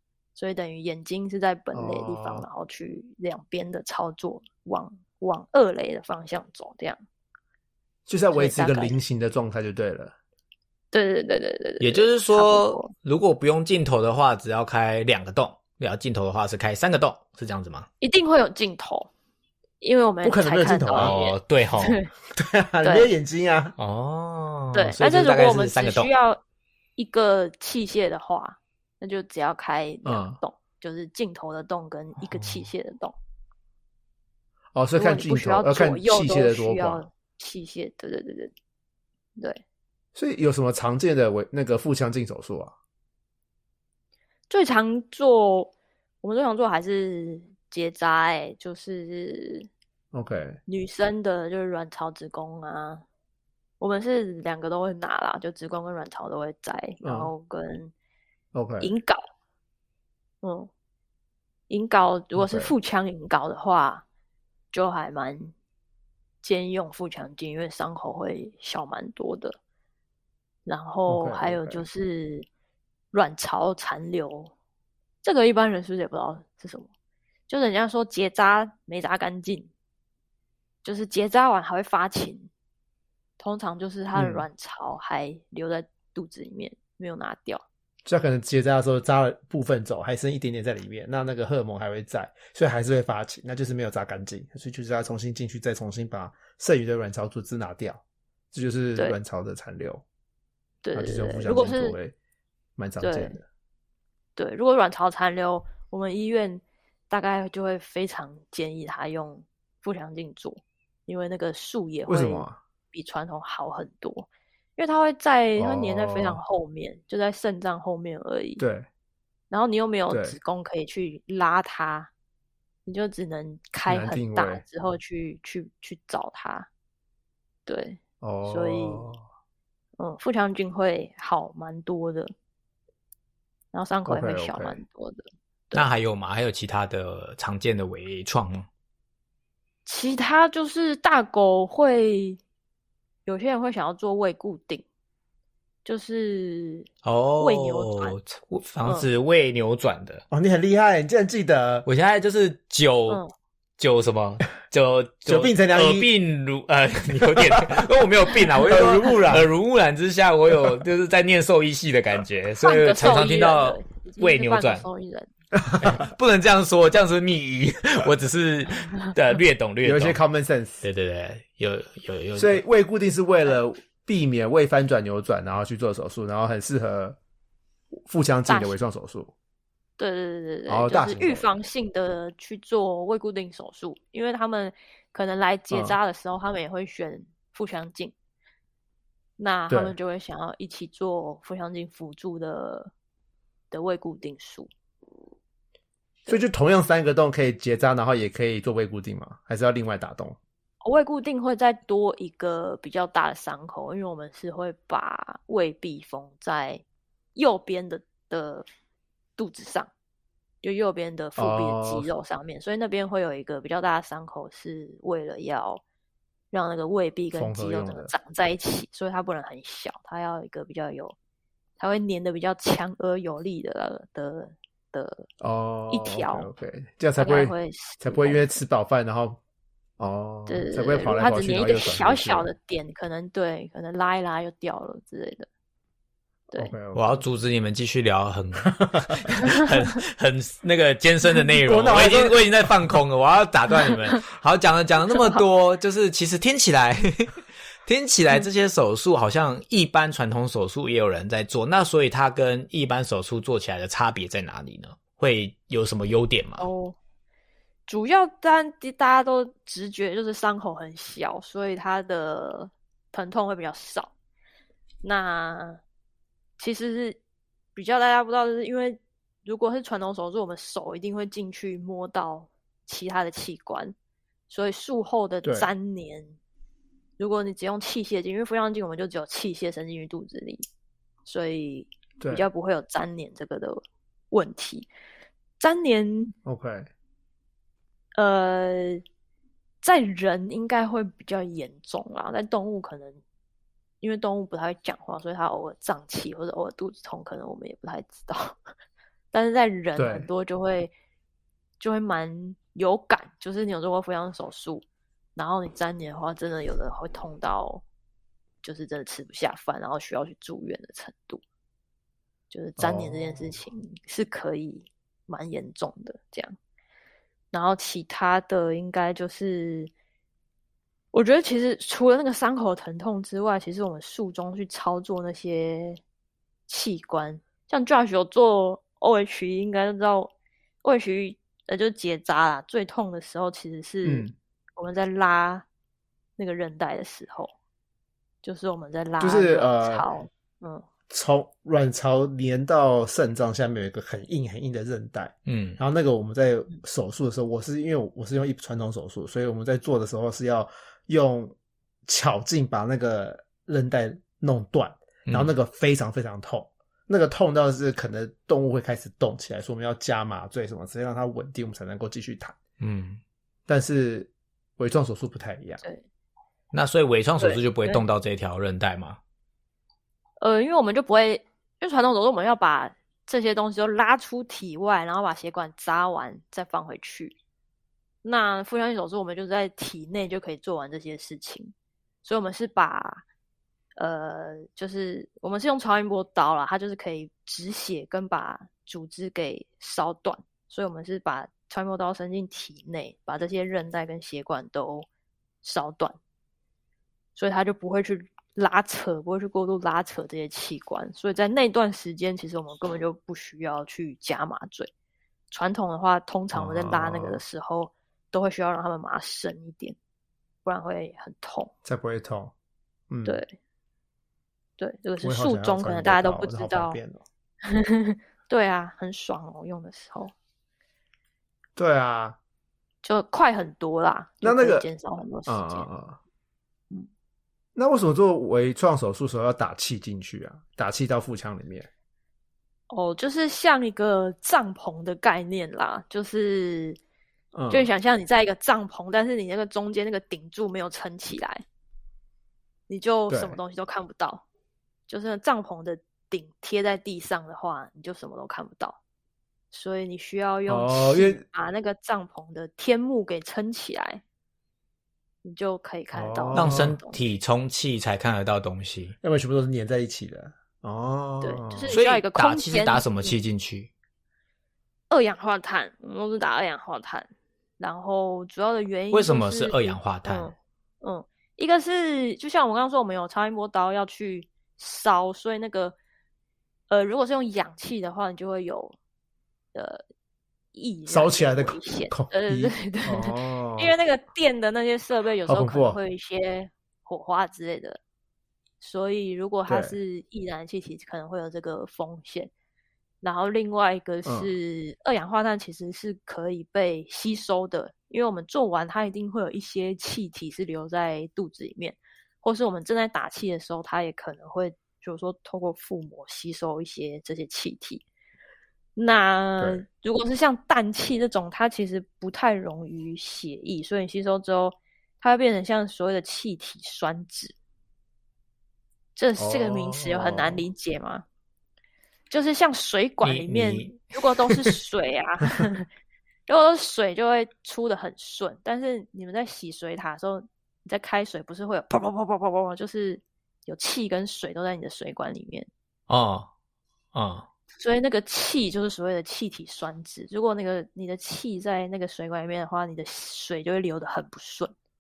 所以等于眼睛是在本垒的地方，哦然后去两边的操作往往二垒的方向走，这样。就是要维持一个所以大概菱形的状态就对了。对对对对对对，也就是差不说多，如果不用镜头的话，只要开两个洞；要镜头的话是开三个洞，是这样子吗？一定会有镜头，因为我们不可能才没有看镜头到啊里面哦，对 吼，对对啊，你没有眼睛啊。哦，对，所以但就是如大果概我们是三只个洞需。要一个器械的话，那就只要开两嗯洞，就是镜头的洞跟一个器械的洞。哦，所以如果看你镜不需头要要看左右器都械的多需广。要器械，对对对对对，所以有什么常见的为那个腹腔镜手术啊？最常做我们最常做还是结扎，哎，就是 OK，女生的就是卵巢、子宫啊，我们是两个都会拿啦，就子宫跟卵巢都会摘，然嗯后跟 OK 引睾，嗯，引睾如果是 OK 腹腔引睾的话，就还蛮兼用腹腔镜，因为伤口会小蛮多的。然后 OK，还有 OK 就是卵巢残留，这个一般人是不是也不知道是什么？就人家说结扎没扎干净，就是结扎完还会发情，通常就是它的嗯卵巢还留在肚子里面没有拿掉。就它可能结扎的时候扎了部分走，还剩一点点在里面，那那个荷尔蒙还会在，所以还是会发情，那就是没有扎干净，所以就是要重新进去，再重新把剩余的卵巢组织拿掉，这就是对卵巢的残留，对那对就是用腹对，腔如果镜作是为蛮常对见的。对，如果卵巢残留，我们医院大概就会非常建议他用腹腔镜做，因为那个术也为会什么啊比传统好很多，因为它会在它会粘在非常哦后面，就在肾脏后面而已。，对，然后你又没有对子宫可以去拉它，你就只能开难很定大位之后去去去找它。对，哦，所以嗯，腹腔镜会好蛮多的，然后伤口也会小 OK，OK 蛮多的。那还有吗？还有其他的常见的微创吗？其他就是大狗会，有些人会想要做胃固定，就是哦，胃扭转，防止胃扭转的。哦，你很厉害，你竟然记得，我现在就是酒嗯酒什么 酒久病成良医耳鬓如呃， 有点，因为我没有病啊，我有 耳濡目染耳濡目染之下，我有就是在念兽医系的感觉，所半以个常常受益听人到了已经胃是扭半个转，受益人不能这样说，这样是密医， 我只是呃略懂略懂，有一些 common sense，对对对，有有有，所以胃固定是为了避免胃翻转扭转，然后去做手术，然后很适合腹腔镜的微创手术。对对对对对，哦大就是型预手术防性的去做胃固定手术，因为他们可能来结嗯扎的时候，他们也会选腹腔镜，那他对们就会想要一起做腹腔镜辅助的的胃固定术。所以就同样三个洞可以结扎，然后也可以做胃固定嘛，还是要另外打洞？胃固定会再多一个比较大的伤口，因为我们是会把胃壁封在右边的的肚子上，就右边的腹壁的哦肌肉上面所以那边会有一个比较大的伤口，是为了要让那个胃壁跟缝合肌肉用整个的长在一起，所以它不能很小，它要一个比较有，它会粘的比较强而有力的呃的的，哦，一条 OK，, o k 这样才不大概会会才不会使因用为吃饱饭然后哦对对才不对会如跑果来它跑只去，粘然后一个又转小小的点，可能对，可能拉一拉又掉了之类的。对 OK，我要阻止你们继续聊 很很很那个艰深的内容，我脑我海已经中我已经在放空了，我要打断你们。好，讲了讲了那么多，就是其实听起来 听起来这些手术好像一般传统手术也有人在做，那所以它跟一般手术做起来的差别在哪里呢？会有什么优点吗？哦，主要单大家都直觉就是伤口很小，所以它的疼痛会比较少。那其实是比较大家不知道，就是因为如果是传统手术，我们手一定会进去摸到其他的器官，所以术后的对粘连，如果你只用器械进，因为腹腔镜我们就只有器械伸进去肚子里，所以对比较不会有粘连这个的问题。粘连 OK，呃，在人应该会比较严重啦，在动物可能因为动物不太会讲话，所以它偶尔胀气或者偶尔肚子痛，可能我们也不太知道。 但是在人对很多就会就会蛮有感，就是你有做过腹腔手术，然后你粘连的话，真的有的会痛到就是真的吃不下饭，然后需要去住院的程度。就是粘连这件事哦情是可以蛮严重的这样。然后其他的应该就是，我觉得其实除了那个伤口疼痛之外，其实我们术中去操作那些器官，像 Josh 有做 OHE，应该都知道 OHE 呃就是结扎啦，最痛的时候其实是嗯我们在拉那个韧带的时候，就是我们在拉就是卵呃巢，嗯。从卵巢连到肾脏下面有一个很硬很硬的韧带，嗯，然后那个我们在手术的时候，我是因为我是用一传统手术，所以我们在做的时候是要用巧劲把那个韧带弄断，嗯然后那个非常非常痛，那个痛到是可能动物会开始动起来，说我们要加麻醉什么，直接让它稳定，我们才能够继续谈。嗯，但是微创手术不太一样，对，那所以微创手术对就不会对动到这条韧带吗？呃，因为我们就不会，因为传统手术我们要把这些东西都拉出体外，然后把血管扎完再放回去。那腹腔镜手术我们就是在体内就可以做完这些事情，所以我们是把呃，就是我们是用超音波刀啦，它就是可以止血跟把组织给烧断，所以我们是把超音波刀伸进体内，把这些韧带跟血管都烧断，所以它就不会去拉扯，不会去过度拉扯这些器官，所以在那段时间，其实我们根本就不需要去加麻醉。传统的话，通常我们在拉那个的时候，都会需要让他们麻深一点，不然会很痛。才不会痛。嗯，对，对，这个是我也好想术要中，可穿能一大家个都刀不我知好方道。便哦 对啊，很爽哦，用的时候对啊，就快很多啦，那就可那以个减少很多时啊间。啊啊！嗯嗯，那为什么做微创手术时候要打气进去啊？打气到腹腔里面？哦，就是像一个帐篷的概念啦，就是嗯，就你想象你在一个帐篷，但是你那个中间那个顶柱没有撑起来，你就什对么东西都看不到。就是那帐篷的顶贴在地上的话，你就什么都看不到。所以你需要用哦因为气把那个帐篷的天幕给撑起来，你就可以看得到哦让什么身东西。体充气才看得到东西。要不然全部都是粘在一起的。哦，对就是所以需要一个打空气是间打什么气进去？二氧化碳，我们都是打二氧化碳。然后主要的原因为什么就是二氧化碳？嗯嗯，一个是就像我刚刚说，我们有超音波刀要去烧，所以那个呃，如果是用氧气的话，你就会有呃易燃 烧起来的危险恐。呃，对疑对对，哦，因为那个电的那些设备有时好候恐可怖哦能会有一些火花之类的，所以如果它对是易燃气体，可能会有这个风险。然后另外一个嗯是二氧化碳，其实是可以被吸收的，因为我们做完它一定会有一些气体是留在肚子里面，或是我们正在打气的时候，它也可能会就是说透过腹膜吸收一些这些气体。那对如果是像氮气这种，它其实不太溶于血液，所以你吸收之后，它会变成像所谓的气体酸酯。这这个名词有很哦难理解吗？就是像水管你里面你，如果都 是水啊， 如果都是水就会出的很顺，但是你们在洗水塔的时候，你在开水不是会有砰砰砰砰砰砰砰，就是有气跟水都在你的水管里面。哦，哦，所以那个气就是所谓的气体酸酯。如果那个你的气在那个水管里面的话，你的水就会流得很不顺。